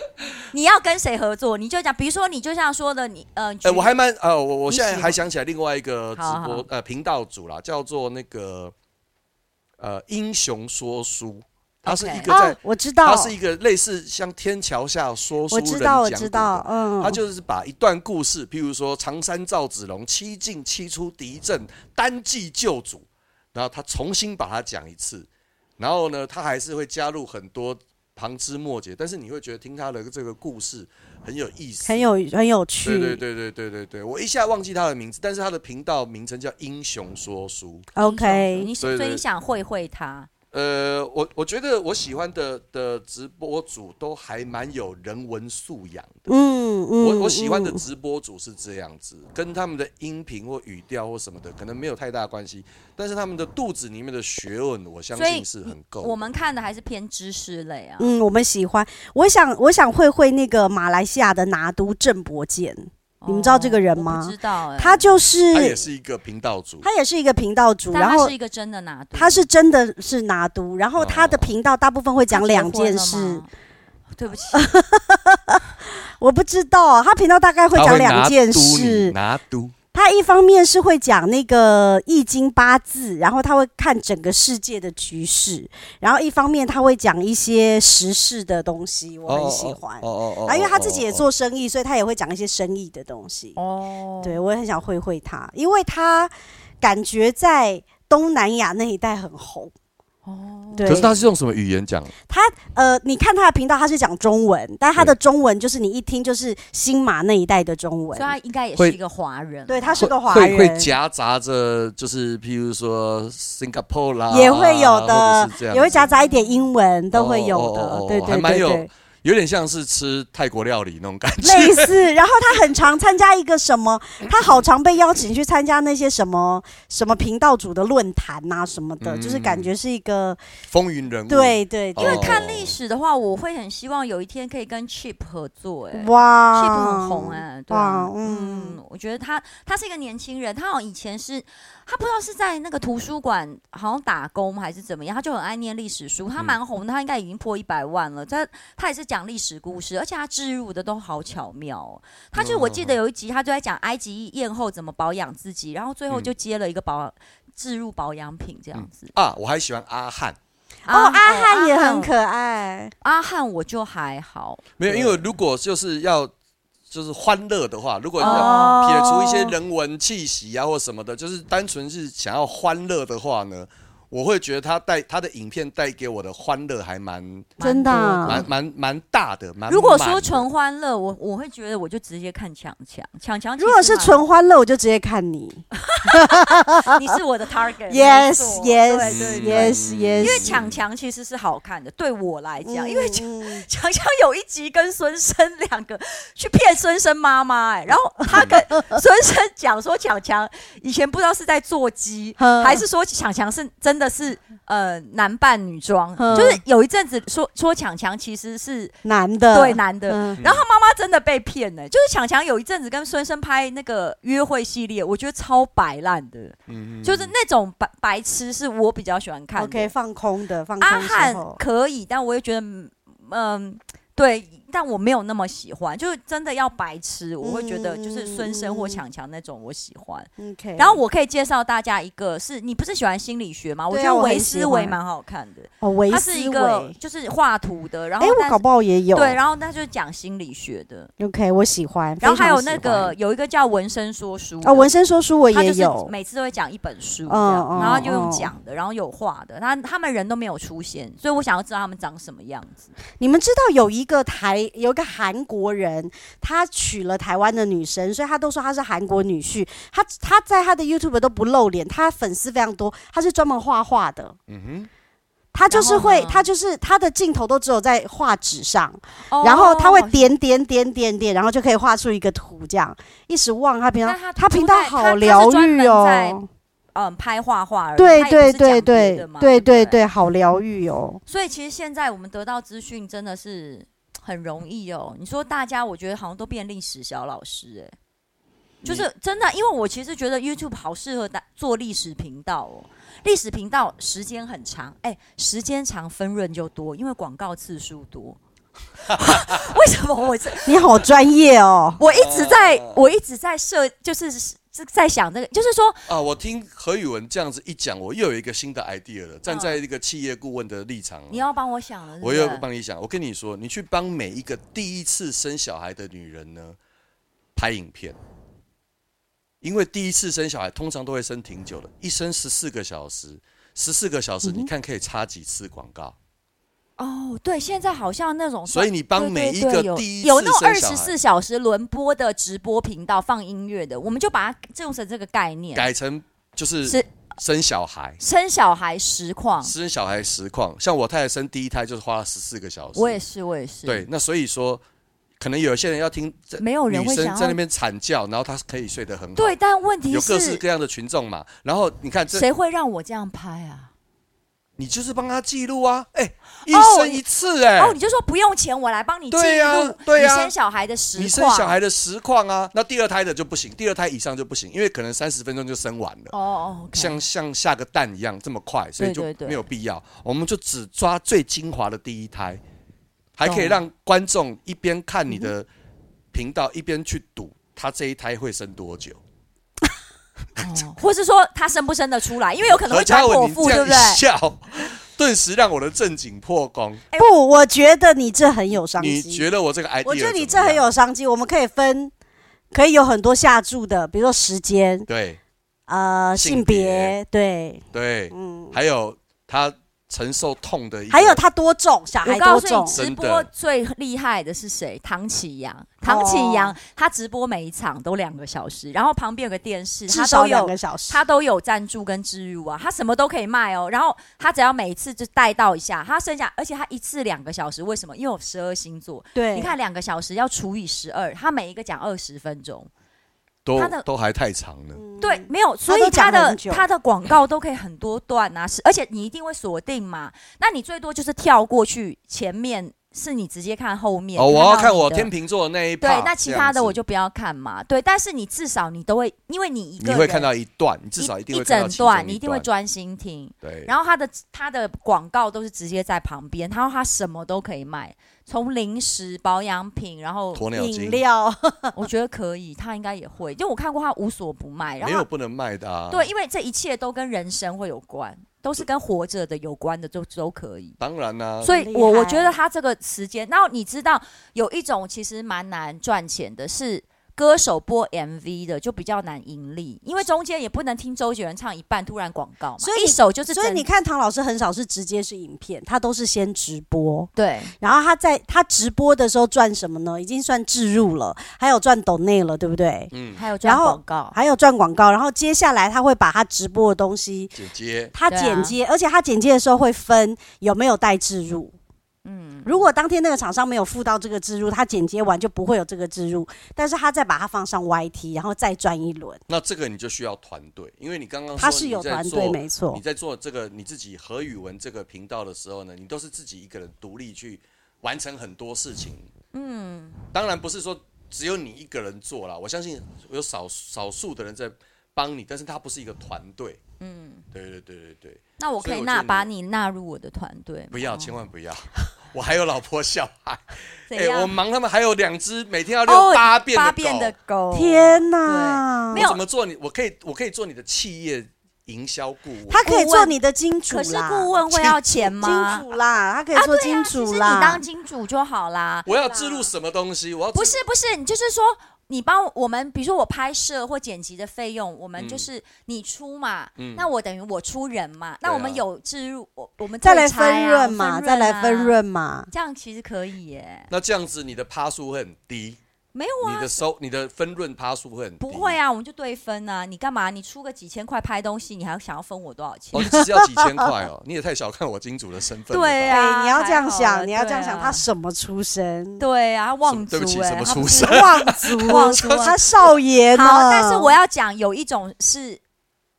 你要跟谁合作？你就讲，比如说你就像说的，你呃，哎、我还蛮呃，我我你现在喜还欢想起来另外一个直播好好呃频道主啦，叫做那个呃英雄说书，他是 OK 一个在啊，我知道，他是一个类似像天桥下说书我人知道，我讲知古道的，，嗯，他就是把一段故事，譬如说常山赵子龙七进七出敌阵，单骑救主，然后他重新把它讲一次，然后呢，他还是会加入很多旁枝末节，但是你会觉得听他的这个故事很有意思，很有很有趣，对对对对对对对，我一下忘记他的名字，但是他的频道名称叫英雄说书。 o k 你所对以对你想会会他，呃，我我觉得我喜欢的的直播主都还蛮有人文素养的。嗯嗯，我我喜欢的啊嗯直播主是这样子，跟他们的音频或语调或什么的可能没有太大关系，但是他们的肚子里面的学问，我相所以信是很够的。我们看的还是偏知识类啊。嗯，我们喜欢。我想，我想会会那个马来西亚的拿督郑伯健，你们知道这个人哦我吗不知道哎、他就他也是是一个频道主，他也是一个频道主，但然他后是一个真的拿督，他是真的是拿督，然后他的哦频道大部分会讲他结两婚件了事吗，。哦对 不起，我不知道啊，他频道大概会讲两件事。拿督，他一方面是会讲那个易经八字，然后他会看整个世界的局势，然后一方面他会讲一些时事的东西，我很喜欢。哦哦哦啊，因为他自己也做生意，所以他也会讲一些生意的东西。哦，对，我也很想会会他，因为他感觉在东南亚那一带很红。哦，对，可是他是用什么语言讲？呃，你看他的频道，他是讲中文，但他的中文就是你一听就是新马那一带的中所文以。他应该也会是一个华人，对，他是会个华会人，会夹杂着，就是譬如说 Singapore 啦，也会有啊或的者是这样，子也会夹杂一点英文，都会有哦哦哦的哦。对还对蛮对有 对，有点像是吃泰国料理那种感觉。类似。然后他很常参加一个什么，他好常被邀请去参加那些什么什么频道主的论坛呐什么的，就是感嗯觉是一个风云人物，对对，哦对因为看历史的话，我会很希望有一天可以跟 Chip 合作、哎。哇 Chip 很红哎、对、啊嗯哇，嗯嗯，我觉得他他是一个年轻人，他好像以前是，他不知道是在那个图书馆好像打工还是怎么样，他就很爱念历史书，他蛮红的，他应该已经破一百万了。他他也是讲历史故事，而且他置入的都好巧妙、哦。他就我记得有一集，他就在讲埃及艳后怎么保养自己，然后最后嗯就接了一个保置入保养品这样子。啊，我还喜欢阿汉，哦，阿汉也我很可爱，阿汉我就还好，没有，对因为如果就是要就是欢乐的话，如果要哦啊撇除一些人文气息啊或什么的，就是单纯是想要欢乐的话呢，我会觉得他带他的影片带给我的欢乐还蛮真的啊蛮蛮蛮大的，蛮如果满说的纯欢乐，我我会觉得我就直接看强强强强。如果是，纯欢乐，我就直接看你。你是我的 target 没啊 Yes, 错对 yes, 对对 yes, 嗯 yes。因为强强其实是好看的，对我来讲，因为强嗯强强有一集跟孙生两个去骗孙生妈妈，哎，然后他 跟孙生讲说强强以前不知道是在做鸡，嗯还是说强强是真的是呃男扮女装，嗯就是有一阵子说说强强其实是男的对男的，嗯然后他妈妈真的被骗了、欸就是强强有一阵子跟孙生拍那个约会系列，我觉得超白烂的，就是那种白白痴是我比较喜欢看的。 OK 放空的放空阿的时汉候，可以，但我也觉得，嗯、对，但我没有那么喜欢，就是真的要白痴，我会觉嗯得就是孙生或强强那种我喜欢。 OK，然后我可以介绍大家一个是，你不是喜欢心理学吗？我觉对啊得我很维喜思欢维蛮好看的，哦维它斯是一个维，就是画图的，然后哎，我但搞不好也有对，然后他就讲心理学的， OK，我喜欢。然后还有非常那喜欢个有一个叫纹身说书的哦，纹身说书我他也就是有，每次都会讲一本书这嗯样，嗯然后就用嗯讲的，然后有画的，他他们人都没有出现，所以我想要知道他们长什么样子。你们知道有一个台有一个韩国人，他娶了台湾的女生，所以他都说他是韩国女婿。他他在他的 YouTube 都不露脸，他粉丝非常多，他是专门画画的。嗯哼，他就是然会后呢，他就是他的镜头都只有在画纸上，哦然后他会，点点点点点，然后就可以画出一个图这样。一时忘他平常那他他频道他他好是疗专门愈在哦，嗯，拍画画而已，对他也不对是讲别对对的嘛对对对不。对，好疗愈哦。所以其实现在我们得到资讯真的是很容易哦。你说大家，我觉得好像都变历史小老师哎、就是真的，因为我其实觉得 YouTube 好适合大做历史频道哦。历史频道时间很长，哎、时间长分润就多，因为广告次数多。为什么我这你好专业哦。我一直在我一直在设，就是是在想这个，就是说啊，我听何宇文这样子一讲，我又有一个新的 idea 了。站在一个企业顾问的立场，嗯你要帮我想了是不我是，又帮你想，我跟你说，你去帮每一个第一次生小孩的女人呢拍影片，因为第一次生小孩通常都会生挺久的，一生十四个小时，十四个小时嗯你看可以插几次广告，哦，对，现在好像那种所以你帮对每对一对个有第一次有那种生二小十孩四小时轮播嗯的直播频道放音乐的，我们就把它用成这个概念，改成就是是生小孩，生小孩实况，生小孩实况，像我太太生第一胎就是花了十四个小时，我也是，我也是，对，，那所以说，可能有些人要听这没有哦人女会生想在那要边惨叫，然后她可以睡得很好，对，，但问题有各式是各样的群众嘛。然后你看这，谁会让我这样拍啊？你就是帮她记录啊，哎、一哦生你一次哎、哦，你就说不用钱，我来帮你记录对呀对呀你生小孩的实况，你生小孩的实况啊，那第二胎的就不行，第二胎以上就不行，因为可能三十分钟就生完了。哦哦，OK，像像下个蛋一样这么快，所以就对对对没有必要。我们就只抓最精华的第一胎，还可懂以嗯让观众一边看你的频道，一边去赌他这一胎会生多久。哦或是说他生不生得出来，因为有可能何会转嘉剖文，你腹，这对不样一对？笑， 顿时让我的正经破功。哎不，我觉得你这很有商你机，觉得我这个 idea？我觉得你怎这么很样有商机，我们可以分，可以有很多下注的，比如说时间、对呃性性别，对，对，嗯，还有他承受痛的一个，还有他多重，小我孩告多诉重你，，直真的播最厉害的是谁？唐启阳，唐启哦阳，他直播每一场都两个小时，然后旁边有个电视，至他少都两有个小时。他都有赞助跟植入啊，他什么都可以卖哦。然后他只要每次就带到一下，他剩下，而且他一次两个小时，为什么？因为有十二星座，对，你看两个小时要除以十二，他每一个讲二十分钟，都他的都还太长了。嗯，对，没有，所以都他讲的很久他的广告都可以很多段啊，是，而且你一定会锁定嘛，那你最多就是跳过去前面。是你直接看后面哦，我要看到我你的天秤座的那一 part，对，那其他这样子的我就不要看嘛。对，但是你至少你都会，因为你一个你人会看到一段，你至少一定会一看到整其中段，一你一定会专心听。对，然后他的他的广告都是直接在旁边，然后他什么都可以卖，从零食、保养品，然后嗯鸵鸟精饮料我觉得可以，他应该也会，就我看过他无所不卖。然没后有不能卖的啊。他对，，因为这一切都跟人生会有关，都是跟活着的有关的，都都可以。当然啦、所以很厉我我害觉得他这个时间，然后你知道有一种其实蛮难赚钱的是。歌手播 MV 的就比较难盈利，因为中间也不能听周杰伦唱一半突然广告嘛，所一以你首就是所以真你看，唐老师很少是直接是影片，他都是先直播，对然后他在他直播的时候赚什么呢？已经算置入了，还有赚抖内了，对不对？嗯，还有赚然后广告，还有赚广告，然后接下来他会把他直播的东西，姐姐，他对啊剪接，而且他剪接的时候会分有没有带置入。嗯，如果当天那个厂商没有付到这个置入，他剪接完就不会有这个置入，但是他再把它放上 YT，然后再转一轮，那这个你就需要团队，因为你刚刚他哦说是你有在团做队没错哦你。在做这个你自己何宇文这个频道的时候呢，你都是自己一个人独立去完成很多事情。嗯，当然不是说只有你一个人做啦，我相信有少少数的人在帮你，但是他不是一个团队。嗯，对对对对对，那我可所以以我觉纳得把你你纳入我的团队吗，不要，千万不要， 我还有老婆小孩。哦怎哎、样？我忙他们还有两只，每天要遛哦八遍的狗。八遍的狗，天哪对！没我有怎么做你？我可以，我可以做你的企业营销顾问。他可以做你的金主可是啦，顾问会要钱金吗？主啦，他可以做金主啊其实啦。你当金主就好啦。我要植入什么东西？我要植不是不是，你就是说，你帮我们，比如说我拍摄或剪辑的费用，我嗯们就是你出嘛，那我等于我出人嘛，那我们对啊有置入，我我们再来退差啊分润嘛，再来分，啊润嘛。这样其实可以耶，那这样子，你的趴数会很低，没有你啊的。收、你的分润趴数会很低。不会啊，啊，我们就对分啊！你干嘛？你出个几千块拍东西，你还想要分我多少钱？哦，你只是要几千块哦，你也太小看我金主的身份了吧。对对啊，，你要这样还好啦想，你要这样想，他对啊什么出身？对啊，他什望么族对不起哎什么他出不是身望族， 望族他少爷呢？好，但是我要讲有一种是